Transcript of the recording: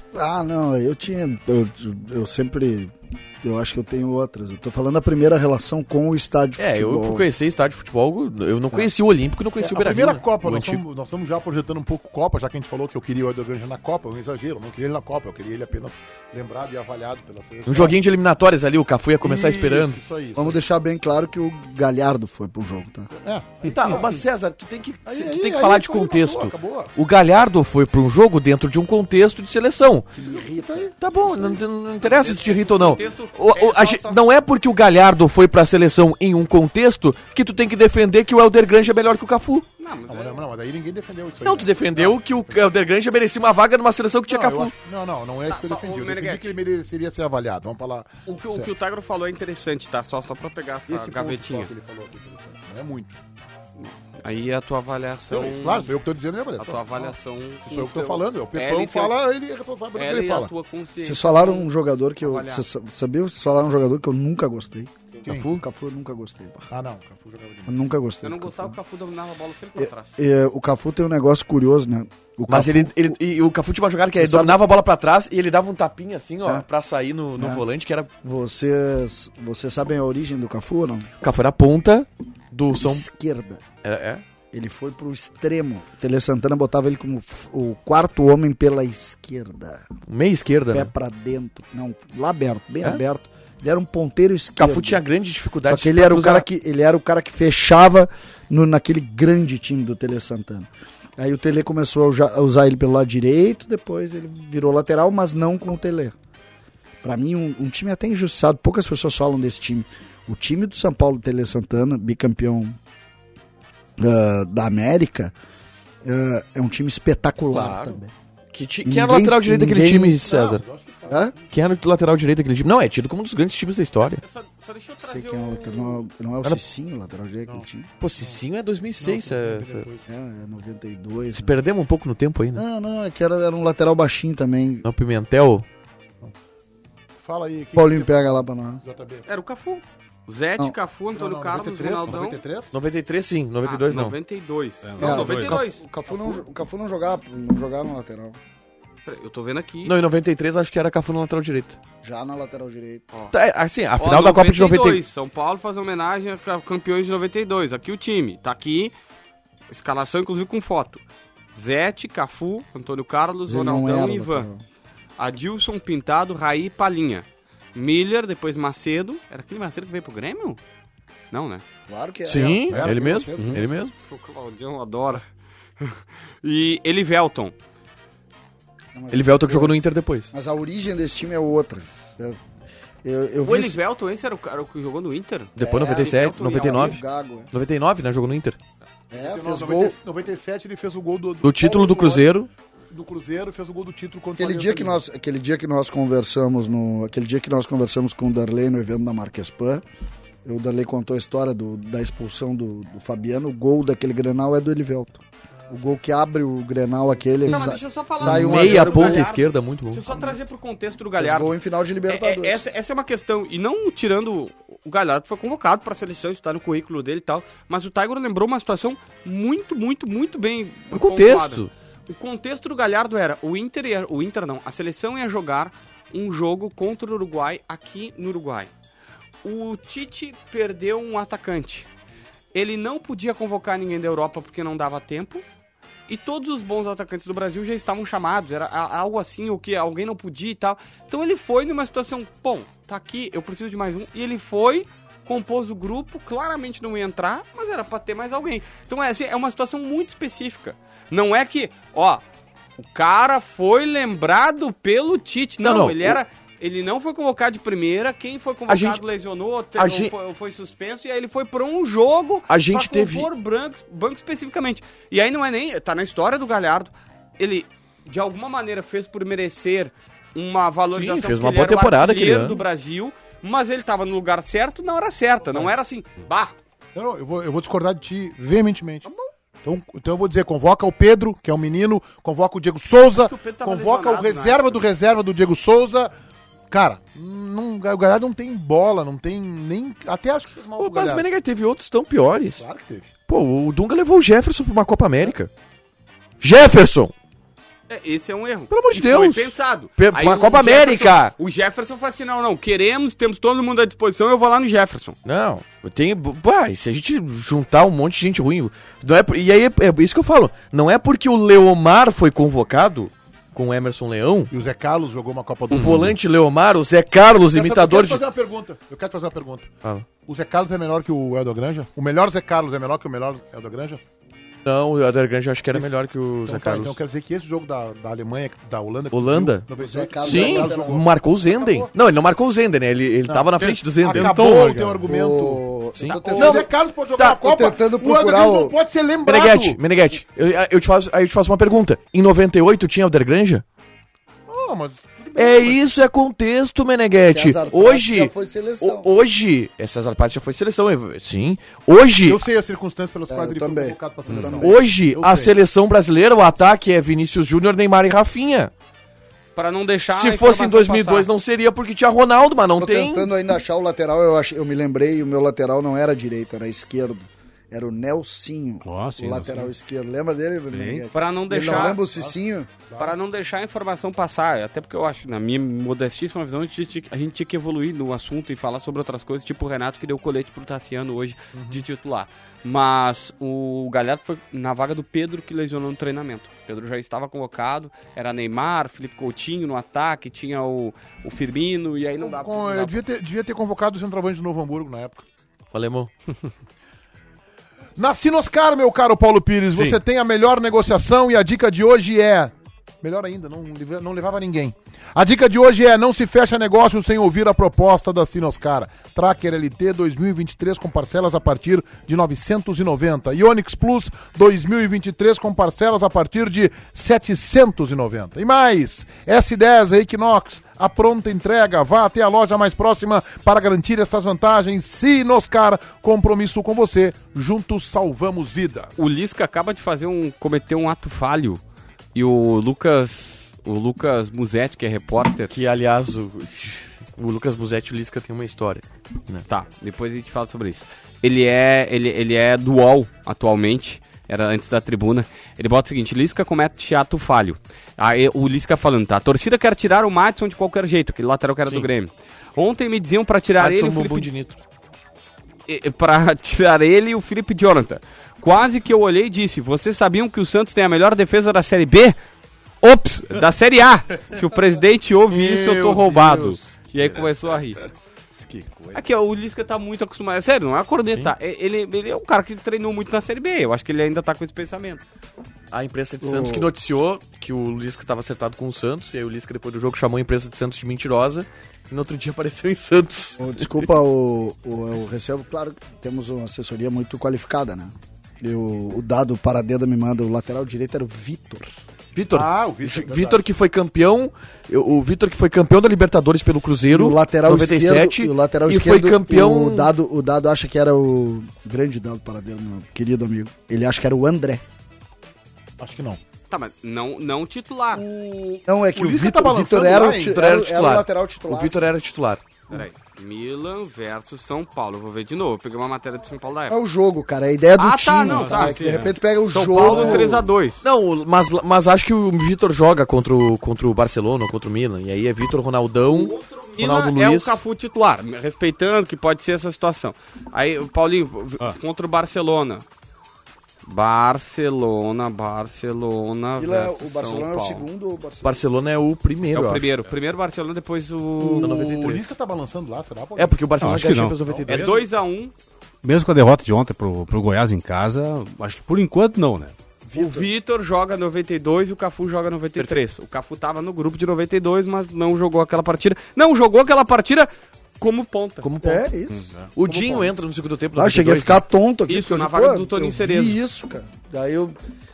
Ah, não, eu tinha. Eu, eu sempre. Eu acho que eu tenho outras. Eu tô falando a primeira relação com o estádio de É, eu futebol. fui conhecer estádio de futebol, eu não conhecia o Olímpico e não É, conhecia o a Beira primeira Copa, né? o nós antigo. estamos, nós estamos já projetando um pouco Copa, já que a gente falou que eu queria o Helder Granja na Copa, é um exagero, eu não queria ele na Copa, eu queria ele apenas lembrado e avaliado pela seleção. Um joguinho de eliminatórias ali, o Cafu ia começar Isso, esperando. Isso aí. Vamos deixar bem claro que o Galhardo foi pro jogo, tá? É. Tá, mas César, tu tem que, Aí, tu aí, tem que aí, falar aí, de acabou, contexto. Ah, acabou. O Galhardo foi para um jogo dentro de um contexto de seleção. Tá bom, não, não interessa se te irrita ou não. O- o- a gente- Não é porque o Galhardo foi pra seleção em um contexto que tu tem que defender que o Helder Granja é melhor que o Cafu. Não, é- mas, não, mas aí ninguém defendeu isso aí. né? Não, tu defendeu que o Helder Granja merecia uma vaga numa seleção que tinha não, eu Cafu. acho- não, não, não é isso que eu Ah, só defendi. o Eu defendi Meneghetti. que ele mereceria ser avaliado. Vamos falar. O que o, que o Tagro falou é interessante, tá? Só, só pra pegar essa Esse ponto só gavetinha. que ele falou aqui, interessante. Não é muito. Aí a tua avaliação. Claro, sou eu que tô dizendo, né, Então, A Vanessa? tua avaliação. É, Sou eu que com tô teu- falando. é O ela Pepão e teu- fala, ele responsabilidade do que Ela ele e a fala. tua consciência. Vocês falaram um jogador que eu. Avaliar. Vocês sabiam? Vocês falaram um jogador que eu nunca gostei. Cafu? Cafu eu nunca gostei. Ah, não. Cafu jogava demais. Eu nunca gostei. Eu não do Cafu. gostava que o Cafu dominava a bola sempre pra trás. É, o Cafu tem um negócio curioso, né? O Mas Cafu- ele, ele- e o Cafu tinha uma jogada que Você ele sabe- dominava a bola pra trás e ele dava um tapinha assim, ó, É. pra sair no, no volante, que era. Vocês, vocês sabem a origem do Cafu ou não? O Cafu era a ponta do São. Esquerda. Era, é? Ele foi pro extremo. Tele Santana botava ele como f- o quarto homem pela esquerda. Meia esquerda, Pé né? pra dentro. Não, lá aberto, bem É? aberto. Ele era um ponteiro O esquerdo. Cafu tinha grande Só dificuldade que ele era o pra cara cruzar. que ele era o cara que fechava no, naquele grande time do Tele Santana. Aí o Tele começou a uja- a usar ele pelo lado direito, depois ele virou lateral, mas não com o Tele. Pra mim, um, um time até injustiçado, poucas pessoas falam desse time. O time do São Paulo Tele Santana, bicampeão ah, da América, ah, é um time espetacular Claro. também. Que ti- Quem era o Ninguém- lateral direito daquele ninguém- time, César? Hã? Quem era o lateral direito daquele time? Não, é tido como um dos grandes times da história. Só, deixa eu Sei trazer quem é o lateral, não, é o- não é o Era- Cicinho, o lateral direito daquele time. Pô, Cicinho é 2006, é- é- É, é 92. se né? perdemos um pouco no tempo ainda. Não, não, é que era, era um lateral baixinho também. Não, Pimentel. Fala aí. é quem- Paulinho pega lá pra nós. JB. Era o Cafu. Zete, Não. Cafu, Antônio Não, não, Carlos, 93, Ronaldão. 93? 93 sim, 92 Ah, não. 92. Não, É, 92. O Cafu não, o Cafu não jogava, não jogava na lateral. Peraí, Eu tô vendo aqui. Não, em 93 acho que era Cafu no lateral direito. Já na lateral direita. Tá, é, assim, a Ó, final da Copa de 92. São Paulo faz homenagem a ca- campeões de 92. Aqui o time. Tá aqui. Escalação, inclusive, com foto. Zete, Cafu, Antônio Carlos, Ele não Ronaldão era e Ivan. lateral. Adilson, Pintado, Raí e Palinha. Miller, depois Macedo. Era aquele Macedo que veio pro Grêmio? Não, né? Claro que é. Sim, Era, ele era mesmo, cedo. ele mesmo. O Claudião adora. e Elivelton. Não, mas- Ele veio que jogou no Inter depois. Mas a origem desse time é outra. Eu, eu, eu O vi esse- Elivelton, esse era o cara que jogou no Inter? É, Depois 97, Elivelton e 99. o Gago, é. 99, né? Jogou no Inter. É, fez 99, gol. 97 ele fez o gol do, Do título do Cruzeiro. Do Cruzeiro, fez o gol do título contra o Aquele Aliança dia, que Lima. nós, aquele dia que nós conversamos no. Aquele dia que nós conversamos com o Darley no evento da Marquespan, o Darley contou a história do- da expulsão do, do Fabiano. O gol daquele Grenal é do Elivelton. O gol que abre o Grenal aquele. Não, mas sa- deixa eu só falar. sai um a Meia zero, ponta Galhardo. esquerda, muito bom. Deixa eu só trazer pro contexto do Fez Galhardo. gol em final de É, é, Libertadores. essa, essa é uma questão, e não tirando o Galhardo, que foi convocado para a seleção, isso tá no currículo dele e tal, mas o Tiger lembrou uma situação muito, muito, muito bem. O contexto. O contexto do Galhardo era: o Inter, ia, o Inter não, a seleção ia jogar um jogo contra o Uruguai aqui no Uruguai. O Tite perdeu um atacante. Ele não podia convocar ninguém da Europa porque não dava tempo. E todos os bons atacantes do Brasil já estavam chamados. Era a- algo assim, o que alguém não podia e tal. Então ele foi numa situação, bom, tá aqui, eu preciso de mais um. E ele foi, compôs o grupo, claramente não ia entrar, mas era pra ter mais alguém. Então é, assim, é uma situação muito específica. Não é que, ó, o cara foi lembrado pelo Tite. Não, Não, não, ele o- era. Ele não foi convocado de primeira, quem foi convocado gente- lesionou, te- a não gente- foi, foi suspenso, e aí ele foi pra um jogo A gente pra teve- compor branco, banco especificamente. E aí não é nem. Tá na história do Galhardo. Ele, de alguma maneira, fez por merecer uma valorização. Sim, fez porque uma ele boa era o temporada artilheiro aquele ano. do Brasil, mas ele tava no lugar certo na hora certa. Não era assim, bah, Não, não, eu vou, eu vou discordar de ti veementemente. Então, então eu vou dizer, convoca o Pedro, que é um menino, convoca o Diego Souza, que o Pedro tava convoca o lesionado na reserva época. né? do reserva do Diego Souza. Cara, não, o Galhardo não tem bola, não tem nem... Até acho que fez mal Pô, pro mas Galhardo. Menegar teve outros tão piores. Claro que teve. Pô, o Dunga levou o Jefferson pra uma Copa América. É. Jefferson! É, Esse é um erro. Pelo amor de E foi Deus. pensado. Pe- uma o Copa América. O Jefferson faz assim, não, não, queremos, temos todo mundo à disposição, eu vou lá no Jefferson. Não, eu tenho. Bah, e se a gente juntar um monte de gente ruim. Não é, por- e aí é, é isso que eu falo. Não é porque o Leomar foi convocado com o Emerson Leão. E o Zé Carlos jogou uma Copa do O volante Leomar, o Zé Carlos, Eu quero- imitador eu quero fazer de. uma pergunta. Eu quero te fazer uma pergunta. Fala. O Zé Carlos é melhor que o Eldo Granja? O melhor Zé Carlos é melhor que o melhor Eldo Granja? Não, o Adar Grande eu acho que era melhor que o Então, Zé tá, Carlos. então quer dizer que esse jogo da, da Alemanha, da Holanda... Holanda? No, Zé Carlos Sim, é o lateral. marcou o Zenden. Não, ele não marcou o Zenden, né? Ele, ele tava na frente do Zenden. Então, Acabou o Tentou, teu argumento. O- Sim. eu tô O tentando- Zé Carlos pode jogar Tá, a Copa. tô tentando o procurar Anderson o- não pode ser lembrado. Meneghete, Meneghete, eu, eu te faço, aí eu te faço uma pergunta. Em 98 tinha o Granja? Não, mas tudo É isso, é contexto, Meneghetti. César Paz Hoje. já foi seleção. o- hoje. É, César Paz já foi seleção, eu- sim. Hoje. Eu sei as circunstâncias pelas É, quais eu ele foi também. convocado pra seleção. também. Hoje, Eu a sei. seleção brasileira, o ataque é Vinícius Júnior, Neymar e Rafinha. Pra não deixar. a Se fosse em informação 2002, passar. não seria porque tinha Ronaldo, mas não Tô tem. tentando ainda achar o lateral, eu, ach... eu me lembrei, o meu lateral não era direito, era esquerdo. Era o Nelsinho, Ó, sim, o lateral esquerdo. Lembra dele, Benedetti? Pra não Ele deixar. não lembra o Cicinho? Para não deixar a informação passar, até porque eu acho, na minha modestíssima visão, a gente, tinha- a gente tinha que evoluir no assunto e falar sobre outras coisas, tipo o Renato que deu colete pro Tassiano hoje de titular. Mas o Galhardo foi na vaga do Pedro que lesionou no treinamento. O Pedro já estava convocado, era Neymar, Felipe Coutinho no ataque, tinha o, o Firmino, e aí não dá Com- não eu dá- devia, ter, devia ter convocado o centroavante do Novo Hamburgo na época. Falei, irmão. Na Sinoscar, meu caro Paulo Pires, você tem a melhor negociação e a dica de hoje é. Melhor ainda, não, leva- não levava ninguém. A dica de hoje é: não se fecha negócio sem ouvir a proposta da Sinoscar. Tracker LT 2023 com parcelas a partir de 990. Ionix Plus 2023 com parcelas a partir de 790. E mais: S10 a Equinox, a pronta entrega. Vá até a loja mais próxima para garantir estas vantagens. Sinoscar, compromisso com você. Juntos salvamos vidas. O Lisca acaba de fazer um cometer um ato falho e o Lucas, o Lucas Musetti, que é repórter, Que, aliás, o, o Lucas Buzetti e o Lisca tem uma história. Tá, depois a gente fala sobre isso. Ele é, ele, ele é do UOL atualmente, era antes da tribuna. Ele bota o seguinte: Lisca comete ato falho. Aí o Lisca falando, tá? A torcida quer tirar o Matson de qualquer jeito, aquele lateral que era do Grêmio. Ontem me diziam pra tirar Adson ele. o Bumbum Felipe de Nitro. eh, Pra tirar ele e o Felipe Jonathan. Quase que eu olhei e disse: Vocês sabiam que o Santos tem a melhor defesa da Série B? Ops, da Série A! Se o presidente ouve isso, eu tô roubado. E aí começou a rir. Aqui, ó, o Lisca tá muito acostumado. É sério, não é a corneta. É- Ele, ele é um cara que treinou muito na Série B. Eu acho que ele ainda tá com esse pensamento. A imprensa de Santos que noticiou que o Lisca estava acertado com o Santos, e aí o Lisca, depois do jogo, chamou a imprensa de Santos de mentirosa, e no outro dia apareceu em Santos. Ô, Desculpa, o, o- eu recebo, claro, que temos uma assessoria muito qualificada, né? E o- o dado Paradeda me manda, o lateral direito era o Vitor. Vitor. Ah, o Vitor, é Vitor, verdade. que foi campeão, o Vitor que foi campeão da Libertadores pelo Cruzeiro, E o lateral 97, esquerdo, e o lateral e esquerdo, foi campeão o dado, o dado acha que era o grande dado Paradeda, meu querido amigo. Ele acha que era o André. Acho que não. Tá, mas não, não titular. Não, é que O o, Lisca Vitor, tá o Vitor balançando era, lá, o hein? ti- Vitor era, era o- era o o titular. lateral titular. O Vitor era titular. Peraí. Milan versus São Paulo. Eu Vou ver de novo. Eu peguei uma matéria do São Paulo da É época. o jogo, cara. É a ideia do Ah, tá, time. não, sabe? tá, Que sim, de é. repente pega o São jogo. Paulo 3x2. Não, mas, mas acho que o Vitor joga contra o, contra o Barcelona, ou contra o Milan, e aí é Vitor, Ronaldão, Ronaldo é o Luiz. Cafu titular, respeitando que pode ser essa situação. Aí, o Paulinho, v- Ah. contra o Barcelona. Barcelona, Barcelona. Vila, versus o Barcelona São é o Paulo. segundo, o Barcelona. Barcelona é o É primeiro, o eu acho. primeiro. Primeiro Barcelona, depois O, o. o 93. Lisca tá balançando lá, será? É, porque o Barcelona Não, acho ganha que não. Champions 93. É 2x1. Um, Mesmo com a derrota de ontem pro, pro Goiás em casa, acho que por enquanto não, né? é O Vitor joga 92 e o Cafu joga 93. O Cafu tava no grupo de 92, mas não jogou aquela partida. Não jogou aquela partida como ponta. Como ponto. É isso. O Dinho entra no segundo tempo. Ah, eu cheguei a 92, ficar tonto aqui. né? Isso, porque na eu digo, vaga pô, do Toninho eu vi Cerezo. isso, cara. Daí eu,